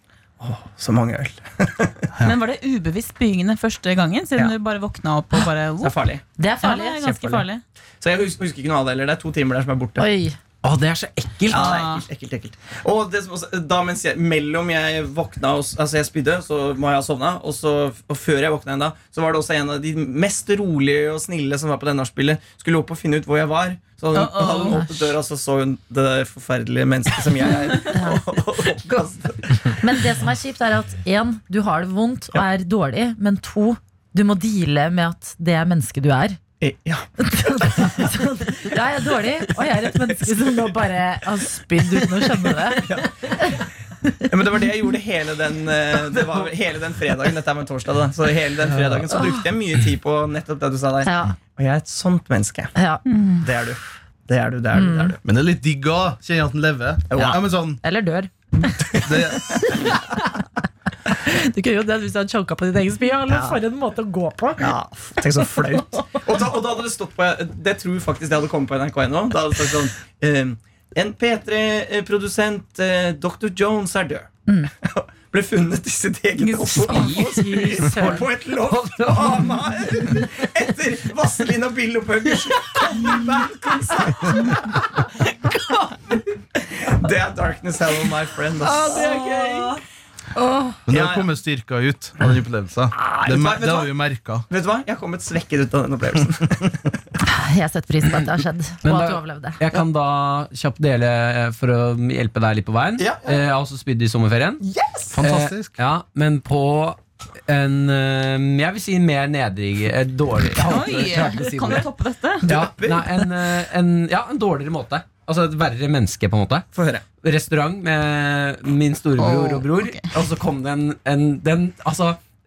Så mange øl. Men var det ubevisst spyingene første gangen? Siden Ja. du bare våkna opp og bare Det er farlig. Det er Ja, det farlig. er ganske farlig. Kjempefarlig. Så jeg hus- husker ikke noe av det heller. Det er to timer der som er borte. Oi. Å, det er så ekkelt. Ja, det er ekkelt, ekkelt, ekkelt. Og det som også, da mens jeg, mellom jeg våkna og s- Altså jeg spydde, så må jeg ha sovna. Og, så, og før jeg våkna ennå, så var det også en av de mest rolige og snille som var på det nachspielet, skulle opp og finne ut hvor jeg var. Så hun, Uh-oh. hadde hun åpnet døra, og så så hun det der forferdelige mennesket som jeg er. Og, og, oppkastet. Men det som er kjipt, er at én, du har det vondt og er dårlig. Men to, du må deale med at det er mennesket du er. Eh, ja. Sånn, ja, jeg er dårlig, og jeg er et menneske som nå bare har spydd uten å skjønne det. Ja, men det var det jeg gjorde hele den, eh, det var hele den fredagen. Dette er med torsdag, da. Så hele den fredagen så brukte jeg mye tid på nettopp det du sa der. Ja. Og Og jeg er et sånt menneske. Ja. Det er du. Det er du, det er du. Det er du. Men det er litt digg òg. Kjenner at den lever. Ja, men sånn, Eller dør. det, Du kunne gjort det hvis du hadde choka på ditt eget spy. Eller for en måte å gå på. Ja, f- Tenk så flaut. Og da, og da hadde det stått på Det tror jeg faktisk det hadde kommet på NRK1 Da hadde det stått sånn ehm, En P3-produsent, eh, Dr. Jones, er død. Ble funnet i sitt eget Fy opphold søren. på et loft på Hamar etter Vazelina Billopphøggers coverbandkonsert! Det er Darkness Hello, my friend. Ass. Det er gøy. men Ja, det har ja. kommet styrka ut av den opplevelsen. vet Det, du hva, mer- vet du det hva? har vi merka. Vet du hva? Jeg har kommet svekket ut av den opplevelsen. Jeg setter pris på at det har skjedd, og Men at da- du overlevde. Jeg kan da kjapt dele eh, for å hjelpe deg litt på veien. Ja, ja. Eh, Jeg har også spydd i sommerferien. Fantastisk. Eh, ja, men på en eh, Jeg vil si mer nedrig eh, Dårlig. Jeg hater Oi, jeg hater å si kan du ordet. toppe dette? ja, nei, en, eh, en, ja, en dårligere måte. Altså et verre menneske, på en måte. Få høre. Restaurant med min storebror Åh, og bror, og så kom det en, en den, altså,